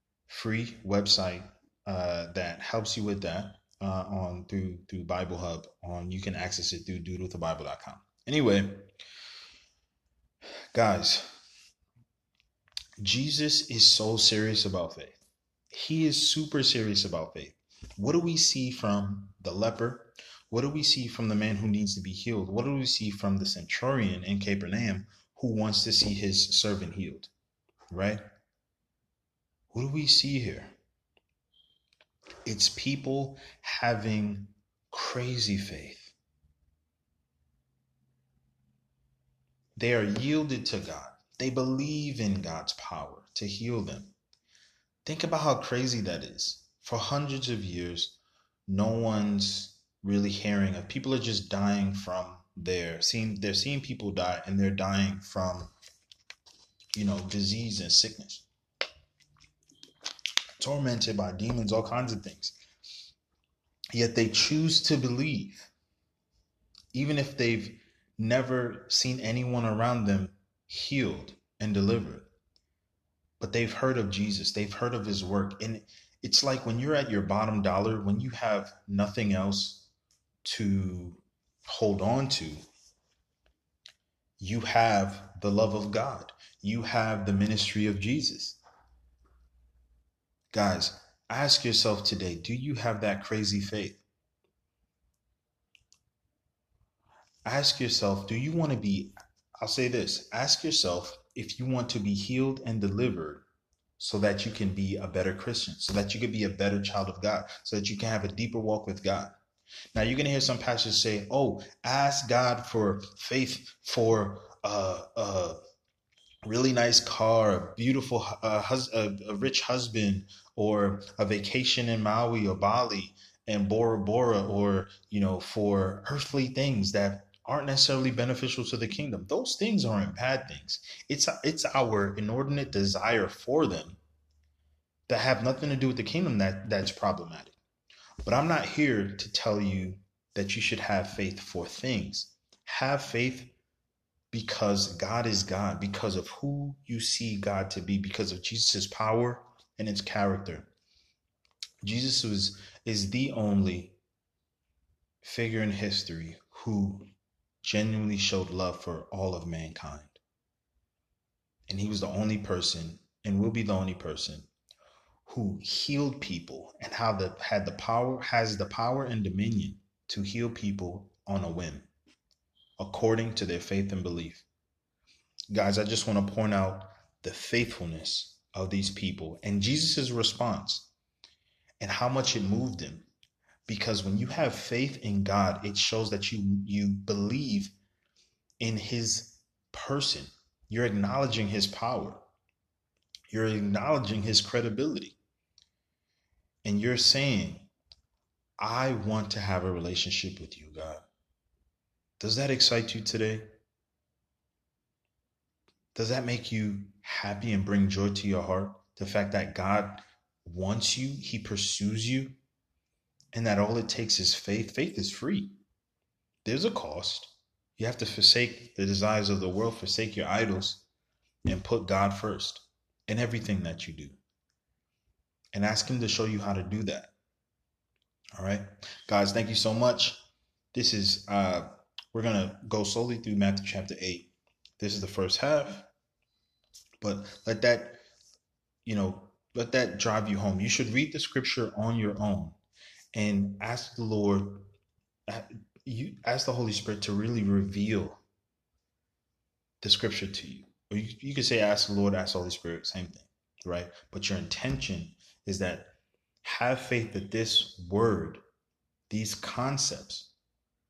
free website uh, that helps you with that uh, on through through Bible Hub. On you can access it through dudewiththebible.com. Anyway, guys, Jesus is so serious about faith. He is super serious about faith. What do we see from the leper? What do we see from the man who needs to be healed? What do we see from the centurion in Capernaum who wants to see his servant healed? Right? What do we see here? It's people having crazy faith. They are yielded to God. They believe in God's power to heal them. Think about how crazy that is. For hundreds of years, no one's really hearing of people are just dying from their seeing they're seeing people die and they're dying from you know disease and sickness tormented by demons all kinds of things yet they choose to believe even if they've never seen anyone around them healed and delivered but they've heard of Jesus they've heard of his work and it's like when you're at your bottom dollar when you have nothing else to hold on to, you have the love of God. You have the ministry of Jesus. Guys, ask yourself today do you have that crazy faith? Ask yourself, do you want to be, I'll say this, ask yourself if you want to be healed and delivered so that you can be a better Christian, so that you can be a better child of God, so that you can have a deeper walk with God. Now you're gonna hear some pastors say, "Oh, ask God for faith for a, a really nice car, a beautiful, uh, hus- a, a rich husband, or a vacation in Maui or Bali and Bora Bora, or you know, for earthly things that aren't necessarily beneficial to the kingdom. Those things aren't bad things. It's it's our inordinate desire for them that have nothing to do with the kingdom that that's problematic. But I'm not here to tell you that you should have faith for things. Have faith because God is God, because of who you see God to be, because of Jesus' power and its character. Jesus was is the only figure in history who genuinely showed love for all of mankind. And he was the only person and will be the only person who healed people and how the had the power has the power and dominion to heal people on a whim according to their faith and belief. Guys, I just want to point out the faithfulness of these people and Jesus' response and how much it moved him. Because when you have faith in God, it shows that you you believe in his person. You're acknowledging his power. You're acknowledging his credibility and you're saying, I want to have a relationship with you, God. Does that excite you today? Does that make you happy and bring joy to your heart? The fact that God wants you, He pursues you, and that all it takes is faith. Faith is free. There's a cost. You have to forsake the desires of the world, forsake your idols, and put God first in everything that you do and ask Him to show you how to do that. All right, guys, thank you so much. This is, uh, we're going to go slowly through Matthew chapter 8. This is the first half, but let that, you know, let that drive you home. You should read the scripture on your own and ask the Lord, you ask the Holy Spirit to really reveal the scripture to you. Or you, you could say, ask the Lord, ask the Holy Spirit, same thing, right? But your intention is that have faith that this word, these concepts,